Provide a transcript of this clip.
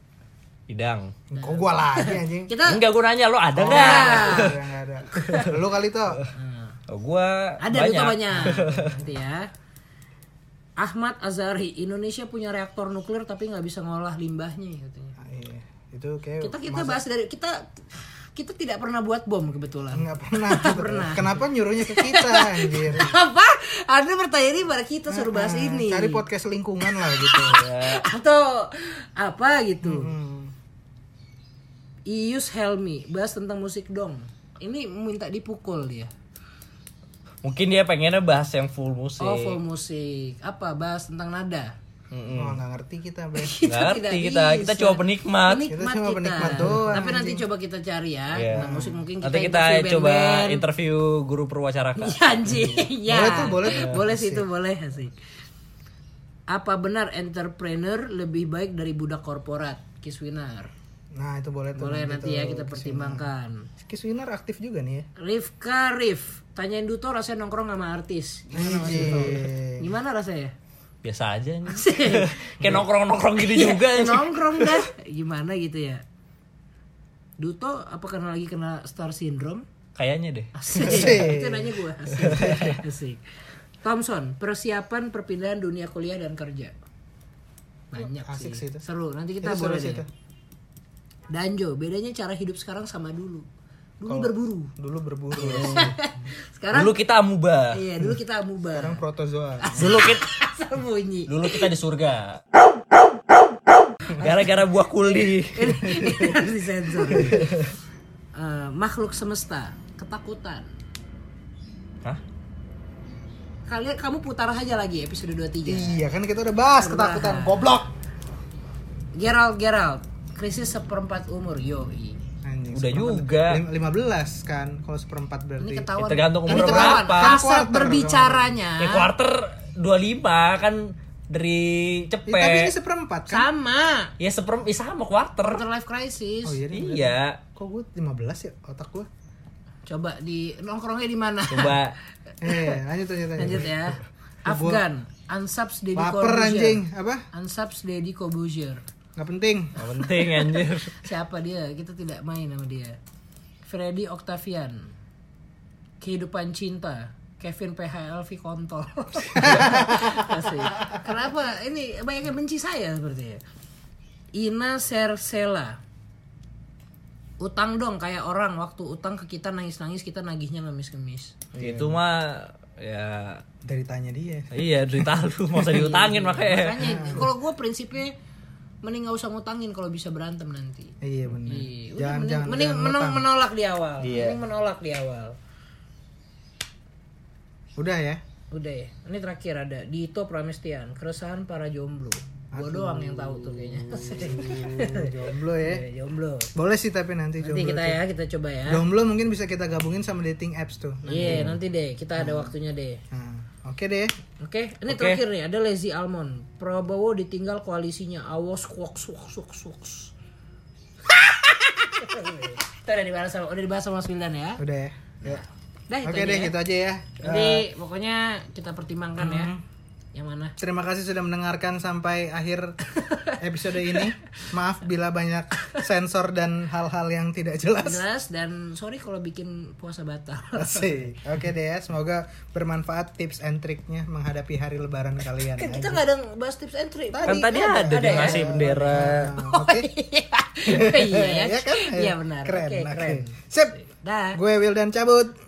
Idang. Kok gua lagi anjing? Kita Enggak gue nanya lo ada Oh. Nggak enggak? ada, nggak ada. Lu kali tuh. Oh, gua ada banyak. duka banyak. Nanti ya. Ahmad Azari, Indonesia punya reaktor nuklir tapi nggak bisa ngolah limbahnya katanya. Ah, iya. Itu kayak Kita kita bahas dari kita kita tidak pernah buat bom kebetulan. nggak pernah. gitu. Kenapa nyuruhnya ke kita anjir? Apa? Ada pertanyaan ini pada kita suruh bahas ini. Iya. Nah, Cari podcast lingkungan lah gitu. Atau apa gitu. Hmm. Ius Helmi, bahas tentang musik dong. Ini minta dipukul dia. Mungkin dia pengennya bahas yang full musik. Oh, full musik. Apa? Bahas tentang nada. Mm-mm. Oh, nggak ngerti kita, Bre. Ngerti kita, kita cuma penikmat. Penikmat Kita cuma kita. penikmat doang, Tapi nanti coba kita cari ya. Iya. Tentang musik mungkin kita Nanti kita interview coba band-band. interview guru perwacaraka. Iya, anjing. Ya. Boleh tuh, boleh tuh. Boleh sih itu boleh sih. Apa benar entrepreneur lebih baik dari budak korporat? Kiswinar. Nah itu boleh tuh. Boleh nanti ya kita pertimbangkan. Kiswinar aktif juga nih ya. Rifka Rif, tanyain Duto rasanya nongkrong sama artis. Gimana Mas Duto? Gimana rasanya? biasa aja nih. kayak nongkrong nongkrong gitu juga Eh, Iya. anjing. nongkrong dah. Gimana gitu ya? Duto apa karena lagi kena star syndrome? kayaknya deh Asik. Iya, Itu nanya gue. Asik. Asik. Thompson, persiapan perpindahan dunia kuliah dan kerja. Banyak Asik sih. sih itu. Seru. Nanti kita Itu seru boleh sih deh. itu. Danjo, bedanya cara hidup sekarang sama dulu. Dulu berburu. Dulu berburu. Iya. Sekarang dulu kita amuba iya, dulu kita amuba. Sekarang protozoa. dulu kita Asal bunyi. dulu kita di surga gara-gara buah kuli Ini ini harus disensor. Eh, makhluk semesta, ketakutan. Hah? Kalian kamu putar aja lagi episode 23. iya kan kita udah bahas ketakutan. Goblok. Gerald, Gerald, krisis seperempat umur, yoi. Anjing, Udah seperempat. juga. Lim- 15 kan kalau seperempat Ini berarti. ketahuan. Ya, tergantung Ini umur ketahuan. berapa. Kasat Quarter berbicaranya ya quarter 25 kan dari Ya, tapi ini cepet seperempat kan? sama. ya seperem ya sama quarter Quarter life crisis. Oh iya. ini bener. iya Kok gue 15 ya otak gue? Coba di nongkrongnya di mana? coba Eh, lanjut lanjut lanjut. Lanjut ya. Afgan, Ansabs Deddy Baper Corbuzier. anjing, apa? Ansabs Deddy Corbuzier. Gak penting. Gak penting anjir Siapa dia? Kita tidak main sama dia. Freddy Octavian. Kehidupan cinta. Kevin PHLV kontol. Asik. Kenapa? Ini banyak yang benci saya sepertinya. Ina Sersela. Utang dong kayak orang waktu utang ke kita nangis-nangis kita nagihnya ngemis-ngemis. Iya. itu mah ya Dari tanya dia. iya cerita lu mau usah diutangin makanya Makanya kalau gue prinsipnya mending gak usah ngutangin kalau bisa berantem nanti. Iya benar. Iya, udah, Jangan mending, jangan. mending jangan menol- utang. menolak di awal. Iya. Mending menolak di awal. Udah ya. Udah ya. Ini terakhir ada Dito Pramestian, keresahan para jomblo. Gua doang yang tahu tuh kayaknya. Uh, jomblo ya. Eh, jomblo. Boleh sih tapi nanti Nanti jomblo. kita tuh. ya, kita coba ya. Jomblo mungkin bisa kita gabungin sama dating apps tuh. Iya, nanti deh. Kita Hmm. ada waktunya deh. Nah, oke deh. Oke, ini terakhir nih ada Lazy Almond. Prabowo ditinggal koalisinya. Awas kuak suak suak suak. Itu udah dibahas sama, udah dibahas sama Mas Wildan ya. Udah ya. Ya. Dah, itu Oke aja deh, ya. gitu aja ya. Jadi pokoknya kita pertimbangkan ya. Hmm. Yang mana? Terima kasih sudah mendengarkan sampai akhir episode ini. Maaf bila banyak sensor dan hal-hal yang tidak jelas. Jelas dan sorry kalau bikin puasa batal. Asik. Oke deh ya, semoga bermanfaat tips and triknya menghadapi hari lebaran kalian. Kan kita nggak ada bahas tips and trick. kan tadi ada, dia ngasih bendera Nah, Oke. ya? Oh, iya ya. Ya kan? Iya benar. Keren, Oke, oke. keren. Sip. Dah. Gue Wildan cabut.